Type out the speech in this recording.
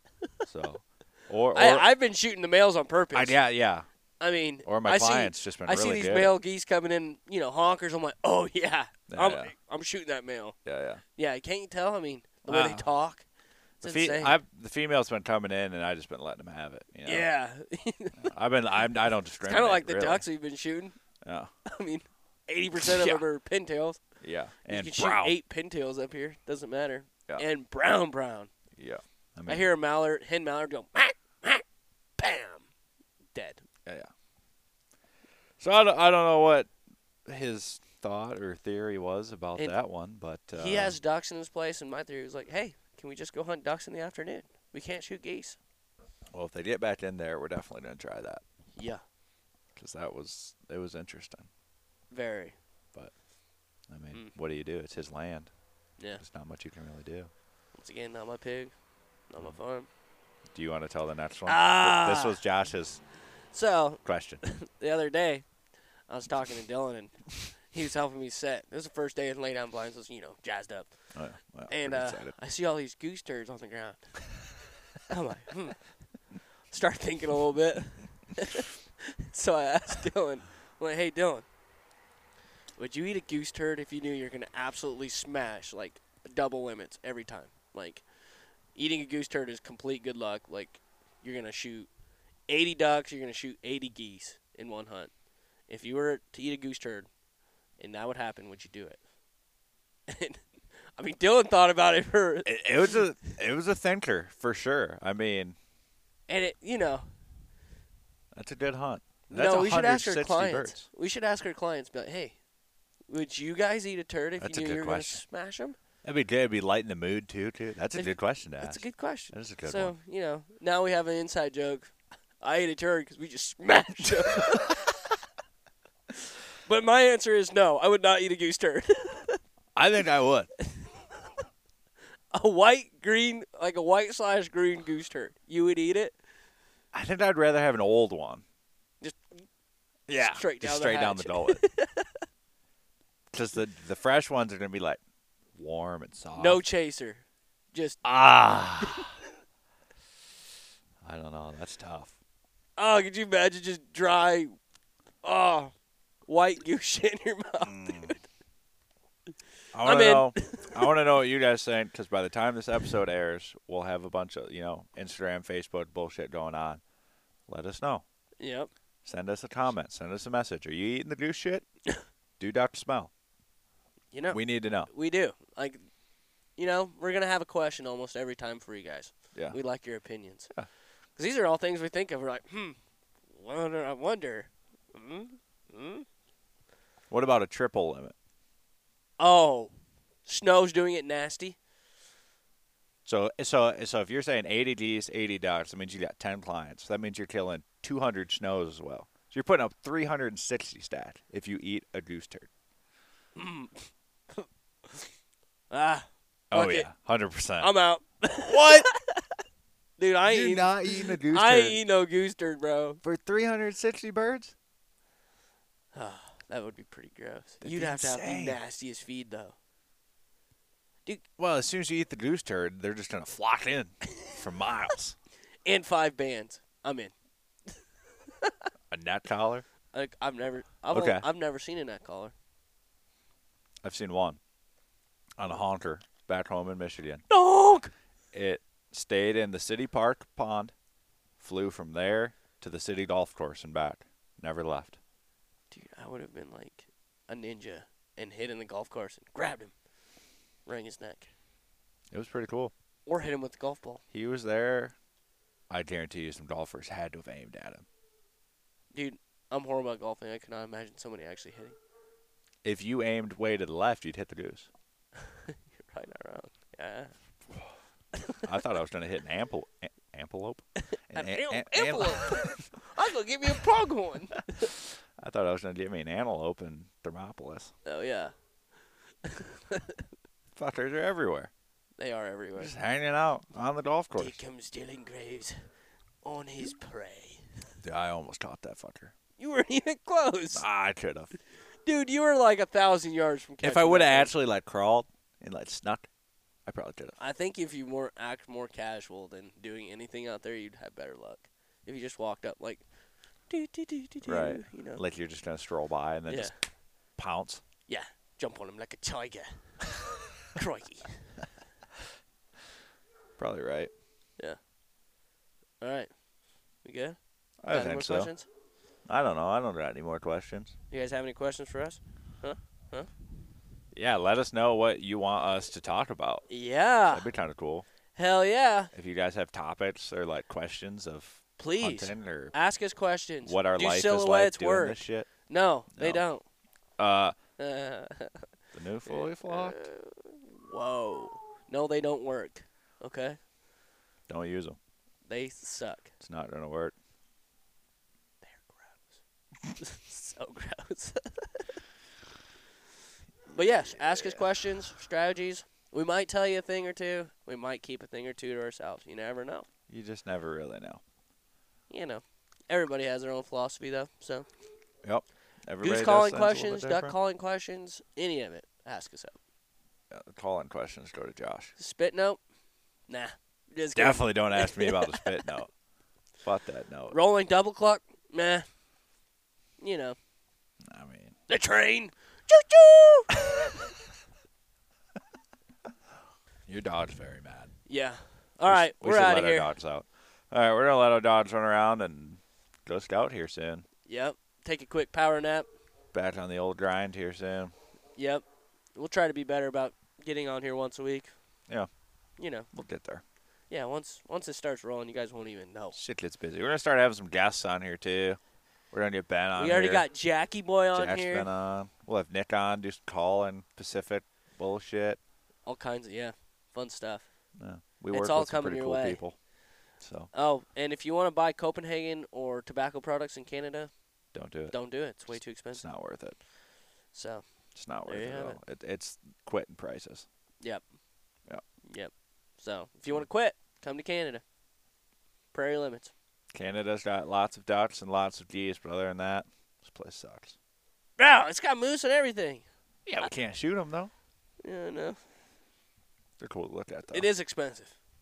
So, or, or I, I've been shooting the males on purpose. I- yeah, yeah. I mean, Or my I client's see, just been I really see these good. male geese coming in, you know, honkers. I'm like, oh yeah, Yeah, I'm, yeah. I'm shooting that male. yeah, yeah. Yeah, can't you tell? I mean, the way Wow. they talk. It's The, fe- insane. I've, the female's been coming in, and I just been letting them have it. You know? yeah, I've been. I'm, I don't discriminate. kind of like the really. ducks we've been shooting. Yeah, I mean, eighty percent of Yeah. them are pintails. yeah. And you can brown. shoot eight pintails up here. Doesn't matter. Yeah. And brown, brown. Yeah. I, mean, I hear a mallard, hen mallard go, "Mack, mack," bam, dead. Yeah, yeah. So I don't, I don't know what his thought or theory was about And that one, but uh, he has ducks in his place, and my theory was like, hey, can we just go hunt ducks in the afternoon? We can't shoot geese. Well, if they get back in there, we're definitely gonna try that Yeah, because that was it was interesting. very. I mean, Mm. what do you do? It's his land. Yeah. There's not much you can really do. Once again, not my pig, not my farm. Do you want to tell the next one? Ah! Th- This was Josh's So question. the other day, I was talking to Dylan, and he was helping me set. This is the first day in lay down blinds. I was, you know, jazzed up. Oh, yeah. Well, and pretty uh, excited. I see all these goose turds on the ground. I'm like, hmm. start thinking a little bit. so I asked Dylan, I'm like, hey Dylan, would you eat a goose turd if you knew you're gonna absolutely smash like double limits every time? Like, eating a goose turd is complete good luck. Like, you're gonna shoot 80 ducks, you're gonna shoot 80 geese in one hunt. If you were to eat a goose turd, and that would happen, would you do it? And I mean, Dylan thought about it for, it, it was a it was a thinker for sure. I mean, and it, you know, that's a good hunt. That's no, we should ask our 160 clients. birds. We should ask our clients, be like, hey, would you guys eat a turd if That's a you knew good you were question. going to smash them? That'd be good. It'd be lighting the mood too. Too. That's a It- good question to ask. That's a good question. That is a good so, one. you know, now we have an inside joke. I ate a turd because we just smashed them. but my answer is no, I would not eat a goose turd. I think I would. a white, green, like a white slash green goose turd. You would eat it? I think I'd rather have an old one. Just- yeah, straight just down the straight down the hatch. gullet. Because the the fresh ones are gonna be like warm and soft. No chaser. Just, ah. I don't know. That's tough. oh, could you imagine just dry, oh, white goose shit in your mouth? Mm. I want I'm to in. know. I want to know what you guys think because by the time this episode airs, we'll have a bunch of you know Instagram, Facebook bullshit going on. Let us know. Yep. Send us a comment. Send us a message. Are you eating the goose shit? Do Dr. Smell. You know, We need to know. We do. Like, you know, we're gonna have a question almost every time for you guys. Yeah. We like your opinions. Yeah. Cause these are all things we think of. We're like, hmm, wonder, I wonder. Hmm? Hmm? What about a triple limit? Oh, snow's doing it nasty. So so so if you're saying 80 Ds, 80 ducks, that means you got 10 clients. That means you're killing 200 snows as well. So you're putting up 360 stat if you eat a goose turd. Ah, Oh Fuck it. yeah, 100%. I'm out, what? dude. I ain't You're eating- not eating a goose I turd ain't eat no goose turd, bro. for 360 birds? That would be pretty gross. That'd You'd be have to have the insane. nastiest feed though. Well, as soon as you eat the goose turd, they're just going to flock in for miles. And five bands. I'm in. net collar? Like I've never, I've, Okay. only- I've never seen a net collar. I've seen one on a honker back home in Michigan. No. It stayed in the city park pond, flew from there to the city golf course and back. Never left. Dude, I would have been like a ninja and hid in the golf course and grabbed him, wrung his neck, It was pretty cool. or hit him with the golf ball. He was there. I guarantee you, some golfers had to have aimed at him. Dude, I'm horrible at golfing. I cannot imagine somebody actually hitting. If you aimed way to the left, you'd hit the goose. You're right not wrong. Yeah. I thought I was going to hit an ample, a- antelope. An a- am- a- am- antelope. I'm gonna give you a pronghorn. I thought I was going to get me an antelope in Thermopolis. oh yeah, Fuckers are everywhere. they are everywhere. Just hanging out on the golf Here course. comes Dylan Graves on his prey. Dude, I almost caught that fucker. You weren't even close, I could have. dude. You were like a thousand yards from. Ah. If catching I that would have thing. actually like crawled and like snuck, I probably could have. I think if you more act more casual than doing anything out there, you'd have better luck. If you just walked up like, do do do do do, Right. you know, Like you're just gonna stroll by and then yeah, just pounce. yeah, jump on him like a tiger. Crikey! Probably right. All right, we good? I Got any think more so. questions? I don't know. I don't got any more questions. You guys have any questions for us? Yeah, let us know what you want us to talk about. Yeah, That'd be kind of cool. hell yeah! If you guys have topics or like questions of Please hunting or ask us questions. what our Do life is like silhouettes doing work? this shit. No, they No. don't. Uh, Uh, the new fully flocked. whoa! No, they don't work. Okay, Don't use them. they suck. It's not gonna work. They're gross. so gross. but yes, ask us questions, strategies. We might tell you a thing or two. We might keep a thing or two to ourselves. You never know. You just never really know. You know. Everybody has their own philosophy, though. So, Yep. Everybody goose does calling things a little bit questions, duck different. calling questions, any of it, ask us up. Uh, calling questions go to Josh. Spit note? Nah. Just kidding. Definitely don't ask me about the spit note. Fuck that note. Rolling double clock? Nah. You know. I mean, The train! Choo choo! your dog's very mad. yeah. All We sh- right, we we're should out let of here. Our dogs out. All right, we're gonna let our dogs run around and go scout here soon. Yep. Take a quick power nap. Back on the old grind here soon. Yep. We'll try to be better about getting on here once a week. Yeah. You know, We'll get there. yeah. Once once it starts rolling, you guys won't even know. Shit gets busy. We're gonna start having some guests on here too. We're gonna get Ben on. we already here. got Jackie Boy on Jack's here. been on. We'll have Nick on. Do some calling Pacific bullshit. All kinds of yeah, fun stuff. No, we It's work all with some coming pretty your cool way. people. So Oh, and if you want to buy Copenhagen or tobacco products in Canada, don't do it. don't do it. It's way too It's expensive. not worth it. So It's not There worth you it at have all. It, it's quitting prices. yep. So if you want to quit, come to Canada. Prairie limits. Canada's got lots of ducks and lots of geese, but other than that, this place sucks. No, it's got moose and everything. Yeah, we can't shoot them though. Yeah, no. They're cool to look at though. It is expensive,